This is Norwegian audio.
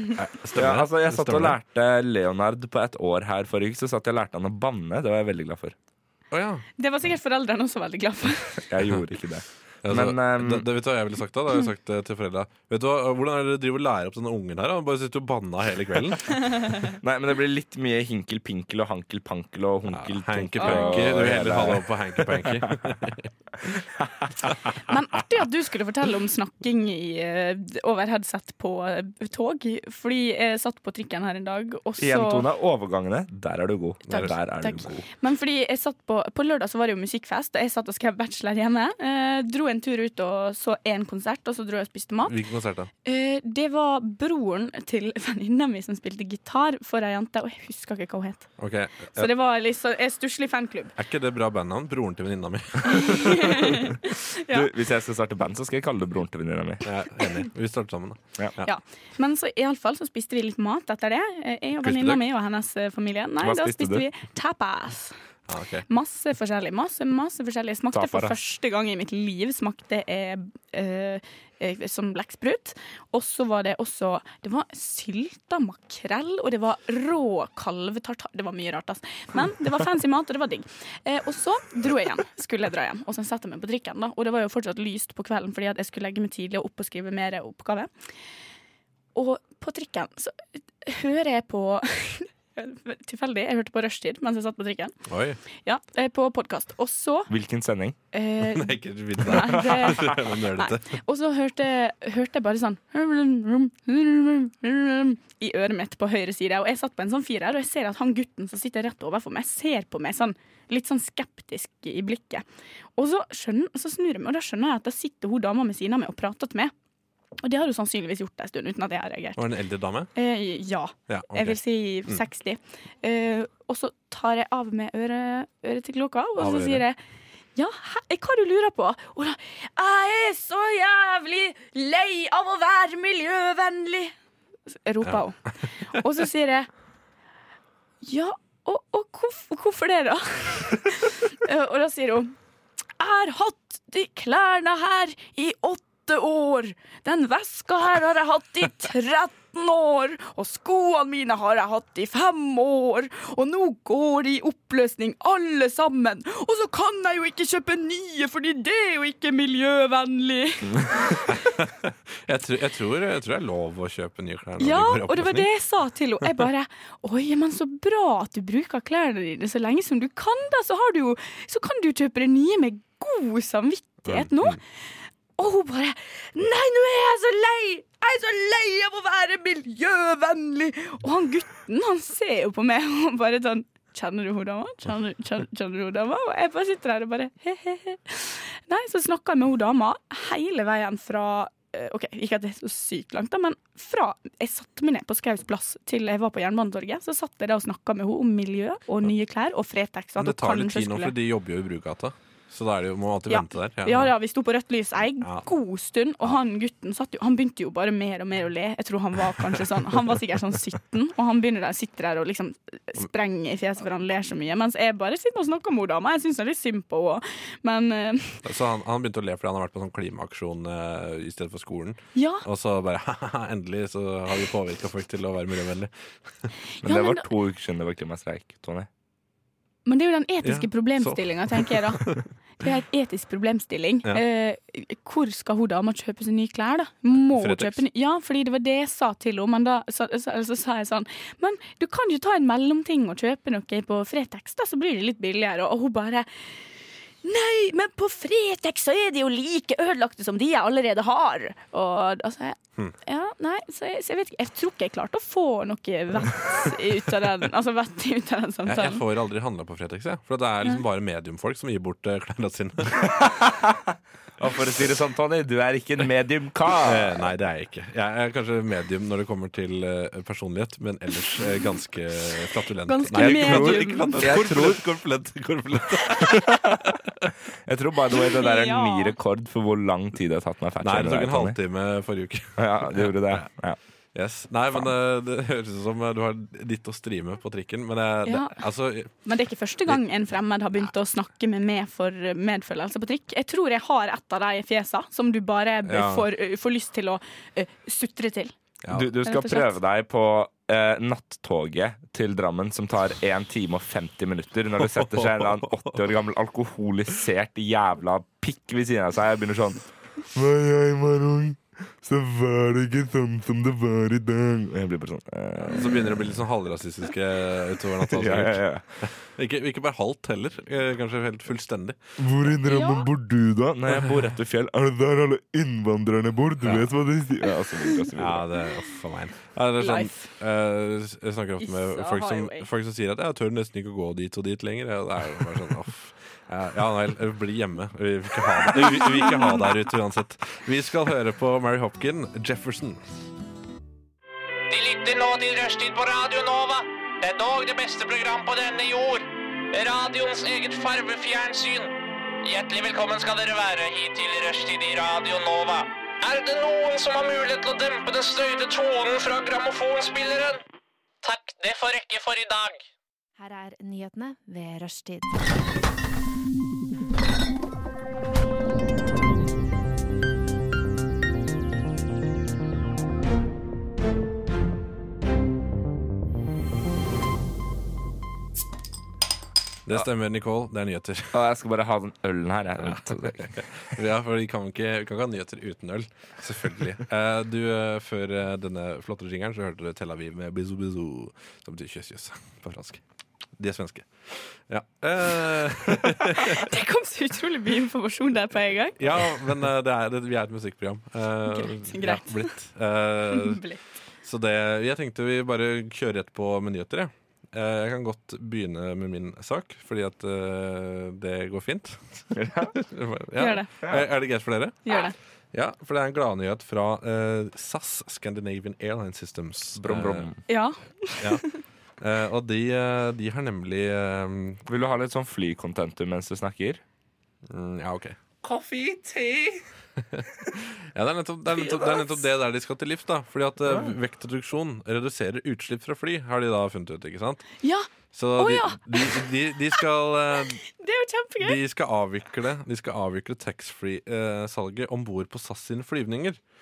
ja, Stemmer det? altså, Jeg satt og Stemmer lærte Leonard på et år her forrige uke, så satt jeg og lærte han å banne. Det var jeg veldig glad for. det? Å ja. Det var sikkert foreldrene også veldig glad for. Jeg gjorde ikke det. Altså, Men, ehm, det, det vet du hva jeg ville sagt da? Da har jeg sagt eh, til foreldra Vet du hva, Hvordan er det dere driver og lærer opp denne ungen her? da? Han bare sitter og banna hele kvelden. Nei, men det blir litt mye hinkel-pinkel og hankel-pankel og honkel Hanky tonkel panky. Du og vil heller ha det hele- over på hanky panky. Men artig at du skulle fortelle om snakking i, eh, over headset på eh, tog. Fordi jeg satt på trikken her en dag, og så Igjen, Tone, overgangene, der er du god. Takk. Der er Takk. du god. Men fordi jeg satt på, på lørdag så var det jo musikkfest, og jeg satt og skrev bachelor hjemme. Eh, dro en tur ut og så én konsert, og så dro jeg og spiste mat. Hvilken konsert da? Eh, det var broren til venninna mi som spilte gitar for ei jente, og jeg husker ikke hva hun het. Ok, Er Så det var liksom en stusslig fanklubb. ikke det bra bandnavn? Broren til venninna mi. Ja. Du, hvis jeg skal starte band, så skal jeg kalle det broren til venninna mi. Jeg er enig. Vi starter sammen, da. Ja. Men så iallfall så spiste vi litt mat etter det. Eh, Jeg og venninna Spiste dere? mi og hennes eh, familie. Nei, Hva da spiste spiste du? vi tapas. Ja, ok. Masse forskjellig. Masse, masse forskjellig. Jeg Smakte for Tapas. første gang i mitt liv smakte jeg eh, eh, som blekksprut. Og så var det også Det var sylta makrell, og det var rå kalvetartar. Det var mye rart, ass. Men det var fancy mat, og det var digg. Eh, og så dro jeg hjem. Skulle jeg dra hjem. Og så satte jeg meg på trikken, da. Og det var jo fortsatt lyst på kvelden fordi at jeg skulle legge meg tidlig og opp og skrive mer oppgave. Og på trikken så hører jeg på Tilfeldig. Jeg hørte på rushtid mens jeg satt på trikken. Oi. Ja, eh, på podkast. Og så Hvilken sending? eh, Nei, ikke vidd der. Nei, det Men nølete. Og så hørte, hørte jeg bare sånn I øret mitt på høyre side. Og jeg satt på en sånn firer, og jeg ser at han gutten som sitter rett overfor meg, ser på meg sånn litt sånn skeptisk i blikket. Og så, skjønner, så snur jeg meg, og da skjønner jeg at da sitter hun dama ved siden av meg og prater til meg. Og det har hun sannsynligvis gjort en stund uten at jeg har reagert. Var det en eldre dame? Eh, ja. Ja, ok. Mm. Jeg vil si 60. Eh, og så tar jeg av meg øret, øret til klokka, og Av så øret. sier jeg ja, hæ, eh, hva du lurer på? Og da, jeg er så jævlig lei av å være miljøvennlig, så roper hun. Og så sier jeg ja, og, og hvorfor, hvorfor det, da? Eh, og da sier hun jeg har hatt de klærne her i åtte år. Den veska her har jeg hatt i 13 15 år, og skoene mine har jeg hatt i fem år, og nå går de i oppløsning alle sammen, og så kan jeg jo ikke kjøpe nye fordi det er jo ikke miljøvennlig. Jeg, tror- jeg, tror, jeg tror det er lov å kjøpe nye klær. når Ja, går i og det var oppløsning. det jeg sa til henne. Jeg bare Oi, men så bra at du bruker klærne dine så lenge som du kan, da. Så, har du jo, så kan du jo kjøpe deg nye med god samvittighet nå. mm. Og hun bare Nei, nå er jeg så lei! Jeg er så lei av å være miljøvennlig! Og han gutten, han ser jo på meg og bare sånn Kjenner du hun dama? Kjenner, kjenner, kjenner du hun dama? Og jeg bare sitter her og bare he-he-he. Nei, så snakka jeg med hun dama hele veien fra eh, Ok, ikke at det er så sykt langt, da, men fra jeg satte meg ned på Skaus plass til jeg var på Jernbanetorget, så satt jeg der og snakka med henne om miljø og nye klær og Fretex. og at Men det hun tar litt kanskje tid nå, skulle- for de jobber jo i Brugata. Så da er det jo, må alltid Ja. vente der. ja, ja, vi sto på rødt lys ei Ja. god stund, og han gutten satt jo, han begynte jo bare mer og mer å le. Jeg tror han var kanskje sånn, han var sikkert sånn 17, og han begynner der, sitter der og liksom sprenger i fjeset for han ler så mye, mens jeg bare sitter og snakker om henne, men jeg synes det er litt synd på henne. Men eh, Så han, han begynte å le fordi han har vært på sånn klimaaksjon eh, i stedet for skolen. ja, Og så bare haha, endelig så har vi påvirka folk til å være miljøvennlig. Men Ja, det men var da- to uker siden det var klimastreik, Tony. men det er jo den etiske Ja, problemstillingen, tenker jeg da. Det er en etisk problemstilling. Ja. Eh, hvor skal hun dama kjøpe seg nye klær, da? Må hun Fretex. kjøpe nye? Ja, fordi det var det jeg sa til henne. Men da så, så, så sa jeg sånn Men du kan jo ta en mellomting og kjøpe noe på Fretex, da, så blir det litt billigere. Og hun bare Nei, men på Fretex så er de jo like ødelagte som de jeg allerede har. Og da sa jeg Hmm. Ja, nei, så jeg, så jeg vet ikke Jeg tror ikke jeg klarte å få noe vett ut av den, altså vett ut av Jeg, jeg den samtalen. får aldri handla på Fretex, jeg. For det er liksom bare mediumfolk som gir bort eh, klærne sine. Og for å si det sånn, Tony, du er ikke en medium kar. Eh, Nei, det er jeg ikke. Jeg er kanskje medium når det kommer til eh, personlighet, men ellers eh, ganske flatulent. Ganske Nei, ikke flatulent, medium. ikke flatulent. Jeg tror- Korpulent, korpulent, korpulent. Jeg tror by the way det der er en Ja. ny rekord for hvor lang tid det har tatt meg å Nei, det tok en Tony. halvtime forrige uke. Ja, det gjorde det. Ja. Yes. Nei, men eh, det høres ut som eh, du har ditt å streame på trikken. Men jeg, Ja. det, altså, Men det er ikke første gang en fremmed har begynt å snakke med meg for medfølelse på trikk. Jeg tror jeg har et av de fjesa som du bare b- Ja. får, ø, får lyst til å ø, sutre til. ja. Du, du skal Rett og slett. prøve deg på eh, nattoget til Drammen, som tar 1 time og 50 minutter, når det setter seg en eller annen 80 år gammel alkoholisert jævla pikk ved siden av seg og begynner sånn Når jeg var ung, så var det ikke sånn som det var i dag. Og jeg blir bare sånn eh, Så begynner det å bli litt sånn halvrasistiske utover natta. ja, sikkert. ja, ja. Ikke, ikke bare halvt heller. eh, Kanskje helt fullstendig. Hvor i Drammen Ja. bor du, da? Nei, jeg bor rett ved fjell. Er det der alle innvandrerne bor? Du vet hva de sier? Ja, og så videre, og så videre. Ja, det er for meg. Ja, det er sånn, Life. eh, jeg snakker ofte med Issa folk som, highway. folk som sier at jeg tør nesten ikke å gå dit og dit lenger. Ja, det er jo bare sånn, off. Ja, ja, nei, bli hjemme. Vi vil ikke ha deg, vi, vi vil ikke ha deg ute uansett. Vi skal høre på Mary Hopkin, Jefferson. De lytter nå til Rushtid på Radio Nova. Det er dog det beste program på denne jord. Radioens eget farvefjernsyn. Hjertelig velkommen skal dere være hit til Rushtid i Radio Nova. Er det noen som har mulighet til å dempe den støyte tonen fra grammofonspilleren? Takk, det får rekke for i dag. Her er nyhetene ved rushtid. Det stemmer, Nicole. Det er nyheter. Og jeg skal bare ha den ølen her. Jeg. Ja, for vi kan ikke, vi kan ikke ha nyheter uten øl. Selvfølgelig. Eh, du, eh, Før eh, denne flotte jingeren så hørte du Tel Aviv med bizu bizu, som betyr kjøss kjøss på fransk. De er svenske. Ja, eh, Det kom så utrolig mye informasjon der på en gang. ja men eh, det er, det, vi er et musikkprogram. Eh, Greit, Ja, greit. blitt. Eh, Blitt. så det, jeg tenkte vi bare kjører rett på med nyheter. jeg. Eh, jeg kan godt begynne med min sak, fordi at eh, det går fint. Ja. Gjør det. Er, er det greit for dere? Gjør det. Ja, for det er en gladnyhet fra eh, SAS, Scandinavian Airline Systems. Brom, brom. Ja. Eh, ja. Eh, og de, eh, de har nemlig eh, Vil du ha litt sånn flykontentum mens du snakker? mm, Ja, OK. Coffee, tea Ja, det, er nettopp, det, er nettopp, det er nettopp det der de skal til livs. da Fordi at eh, vektreduksjon reduserer utslipp fra fly, har de da funnet ut. ikke sant? ja. Så Å, de, ja. de, de, de skal eh, Det er jo kjempegøy. De skal avvikle, de skal avvikle taxfree-salget om bord på SAS sine flyvninger.